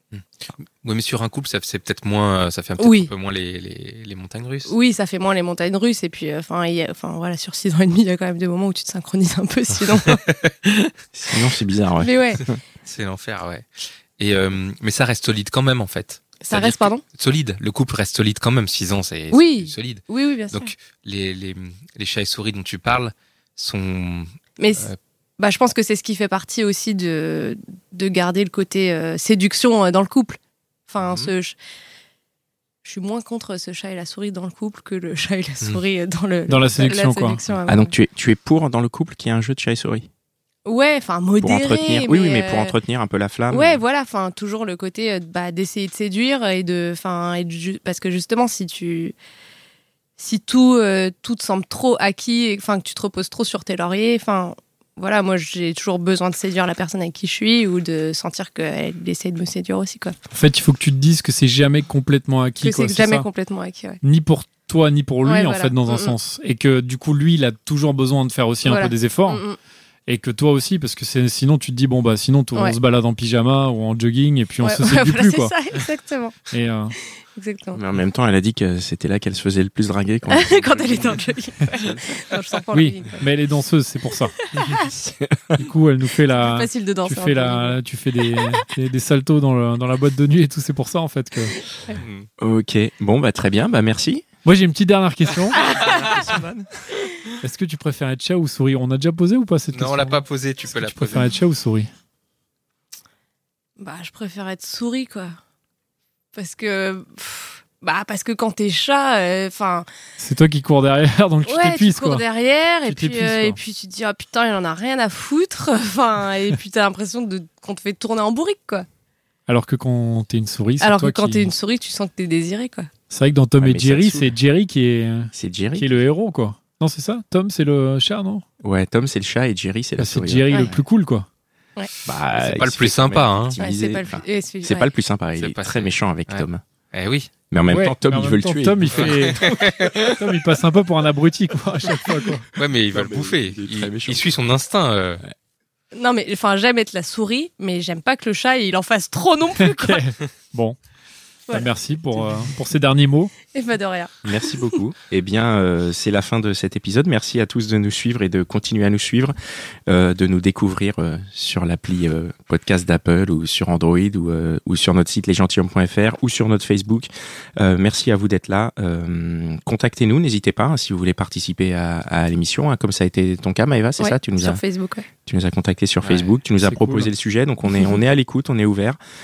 Oui, mais sur un couple, ça c'est peut-être moins, euh, ça fait peut-être Oui. un peu moins les, les, les montagnes russes. Oui, ça fait moins les montagnes russes, et puis euh, enfin il y a- enfin voilà sur six ans et demi, il y a quand même des moments où tu te synchronises un peu sinon. Sinon, c'est bizarre, ouais. mais ouais, C'est l'enfer, ouais. Et euh, mais ça reste solide quand même en fait. ça C'est-à-dire reste pardon. Solide. Le couple reste solide quand même. Six ans, c'est Oui. c'est solide. Oui, oui, bien sûr. Donc les, les les chats et souris dont tu parles sont Mais c- Euh, bah, je pense que c'est ce qui fait partie aussi de, de garder le côté euh, séduction euh, dans le couple. Enfin, Mhm. ce, je, je suis moins contre ce chat et la souris dans le couple que le chat Mhm. et la souris euh, dans le Dans la séduction, quoi. ouais, Ah, donc tu es, tu es pour dans le couple qu'il y ait un jeu de chat et souris ouais, enfin Pour modéré. entretenir. Oui, oui, mais pour euh, entretenir un peu la Ah, flamme. Ouais, voilà, enfin toujours le côté euh, bah, d'essayer de séduire et de, enfin, et de ju- parce que justement si tu si tout euh, tout te semble trop acquis, et- enfin que tu te reposes trop sur tes lauriers, enfin voilà, moi j'ai toujours besoin de séduire la personne avec qui je suis ou de sentir qu'elle essaie de me séduire aussi quoi. En fait, il faut que tu te dises que c'est jamais complètement acquis. que quoi, c'est c'est jamais ça complètement acquis. ouais. ni pour toi ni pour lui Ouais, en voilà. fait dans un Mm, mm. sens et que du coup lui il a toujours besoin de faire aussi un Voilà. peu des efforts Mm, mm. et que toi aussi parce que c'est- sinon tu te dis bon bah sinon tout- on Ouais. se balade en pyjama ou en jogging et puis on Ouais, se séduit voilà, plus c'est quoi ça, exactement, et euh, exactement. Mais en même temps, elle a dit que c'était là qu'elle se faisait le plus draguer. Quand, Quand elle est dans le jogging. ouais. Non, je sens pas le oui jogging, quoi. mais elle est danseuse c'est pour ça du coup elle nous fait la C'est facile de danser. Euh, tu en fais jogging. la tu fais des, des, des saltos dans, le- dans la boîte de nuit et tout c'est pour ça en fait que Ok, bon, bah très bien, bah merci. moi j'ai une petite dernière question est-ce que tu préfères être chat ou souris on a déjà posé ou pas cette Non, question on l'a pas posé, tu Est-ce peux que la tu préfères poser. être chat ou souris Bah, je préfère être souris, quoi. Parce que. pff, bah, parce que quand t'es chat, euh, enfin. c'est toi qui cours derrière donc tu ouais, tu t'épuises cours quoi derrière, et Tu puis, t'épuises, euh, quoi. et puis tu te dis, ah putain, il en a rien à foutre. Enfin, et puis t'as l'impression de- qu'on te fait tourner en bourrique, quoi. Alors que quand t'es une souris, c'est Alors que toi quand qui- t'es une souris, tu sens que t'es désiré, quoi. C'est vrai que dans Tom Ah, et mais ça Jerry, te saoule. c'est Jerry qui est, C'est qui Jerry. est le héros, quoi. Non, c'est ça Tom, c'est le chat, non Ouais, Tom, c'est le chat et Jerry, c'est la Bah, C'est souris. Jerry Ouais. le plus cool, quoi. Bah, C'est il pas le se plus fait quand même sympa, hein. Ouais, victimiser. c'est pas le Enfin, plus. et c'est- c'est ouais. pas le plus sympa, il C'est est pas très ça. méchant avec Ouais. Tom. Eh oui. Mais en même Ouais, temps, Tom, mais en il même veut le temps, tuer. Tom, il fait. Tom, il passe un peu pour un abruti, quoi, à chaque fois, quoi. Ouais, mais il va Non, le mais bouffer. il est très Il, méchant. il suit son instinct. euh. Non, mais enfin, j'aime être la souris, mais j'aime pas que le chat, il en fasse trop non plus, quoi. Bon. Voilà. Bah, merci pour, euh, pour ces derniers mots. et pas de rien. Merci beaucoup. eh bien, euh, c'est la fin de cet épisode. Merci à tous de nous suivre et de continuer à nous suivre, euh, de nous découvrir euh, sur l'appli euh, podcast d'Apple ou sur Android ou, euh, ou sur notre site lesgentilhommes.fr ou sur notre Facebook. Euh, merci à vous d'être là. Euh, Contactez-nous, n'hésitez pas hein, si vous voulez participer à, à l'émission, hein, comme ça a été ton cas, Maëva, c'est Ouais, ça tu nous, Sur as, Facebook, ouais. tu nous as contacté sur Ouais, Facebook, tu nous as c'est proposé cool. le sujet, donc on est, on est à l'écoute, on est ouvert.